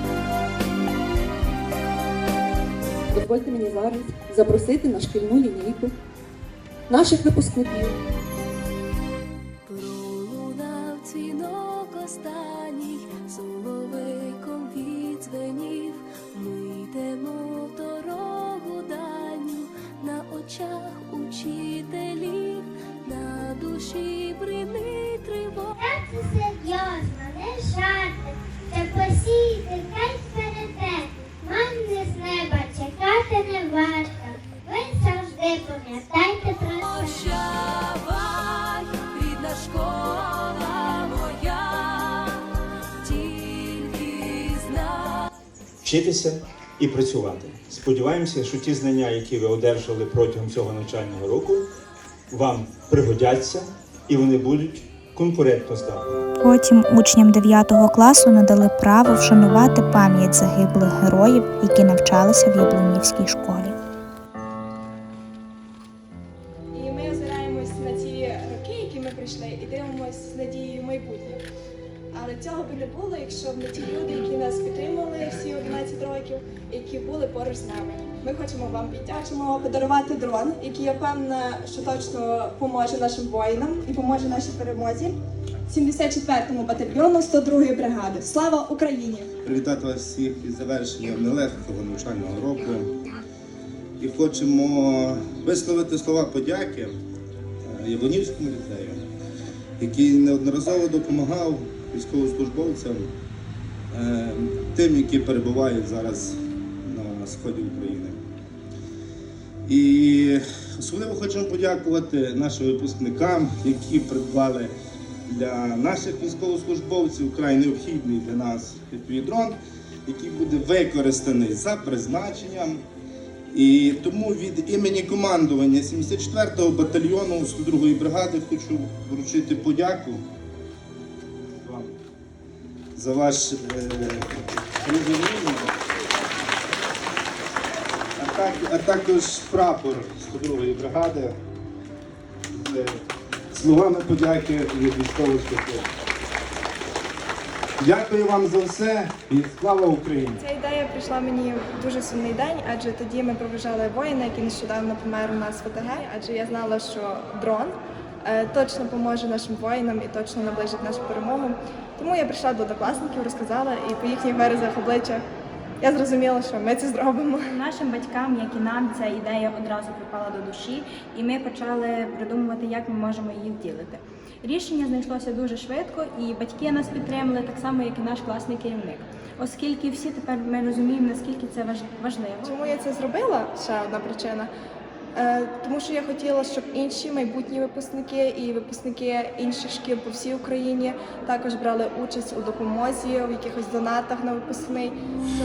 Дозвольте мені зараз запросити на шкільну лінійку наших випускників. Учителів, на душі бринить тривога. Це серйозно, не жарти. Це посійте, хай сперете. Манни з неба чекати не варто. Ви завжди пам'ятайте про це. Прощавай, рідна школа моя, тільки знай. вчитися і працювати. Сподіваємося, що ті знання, які ви одержали протягом цього навчального року, вам пригодяться і вони будуть конкурентно здатні. Потім учням 9 класу надали право вшанувати пам'ять загиблих героїв, які навчалися в Яблунівській школі. І ми озираємось на ті роки, які ми прийшли, і дивимося з надією майбутнє. Але цього би не було, якщо б не ті люди, які нас підтримали всі 11 років, які були поруч з нами. Ми хочемо вам віддячимо подарувати дрон, який я певна, що точно поможе нашим воїнам і поможе нашій перемозі. 74-му батальйону 102-ї бригади. Слава Україні! привітати вас всіх із завершенням нелегкого навчального року. І хочемо висловити слова подяки е, Яблонівському ліцею, який неодноразово допомагав військовослужбовцям, е, тим, які перебувають зараз на сході України. І особливо хочемо подякувати нашим випускникам, які придбали для наших військовослужбовців вкрай необхідний для нас дрон, який буде використаний за призначенням. І тому від імені командування 74-го батальйону 102-ї бригади хочу вручити подяку вам за ваш е, розуміння. А, так, а також прапор 102-ї бригади з словами подяки від військових службовців. Дякую вам за все і слава Україні! Ця ідея прийшла мені в дуже сумний день, адже тоді ми проважали воїна, який нещодавно помер у нас в ОТГ, адже я знала, що дрон е, точно поможе нашим воїнам і точно наближить нашу перемогу. Тому я прийшла до однокласників, розказала, і по їхніх виразах обличчя я зрозуміла, що ми це зробимо. Нашим батькам, як і нам, ця ідея одразу припала до душі, і ми почали придумувати, як ми можемо її втілити. Рішення знайшлося дуже швидко, і батьки нас підтримали так само, як і наш класний керівник, оскільки всі тепер ми розуміємо, наскільки це важ- важливо. Чому я це зробила? Ще одна причина. Е, Тому що я хотіла, щоб інші майбутні випускники і випускники інших шкіл по всій Україні також брали участь у допомозі, в якихось донатах на випускний.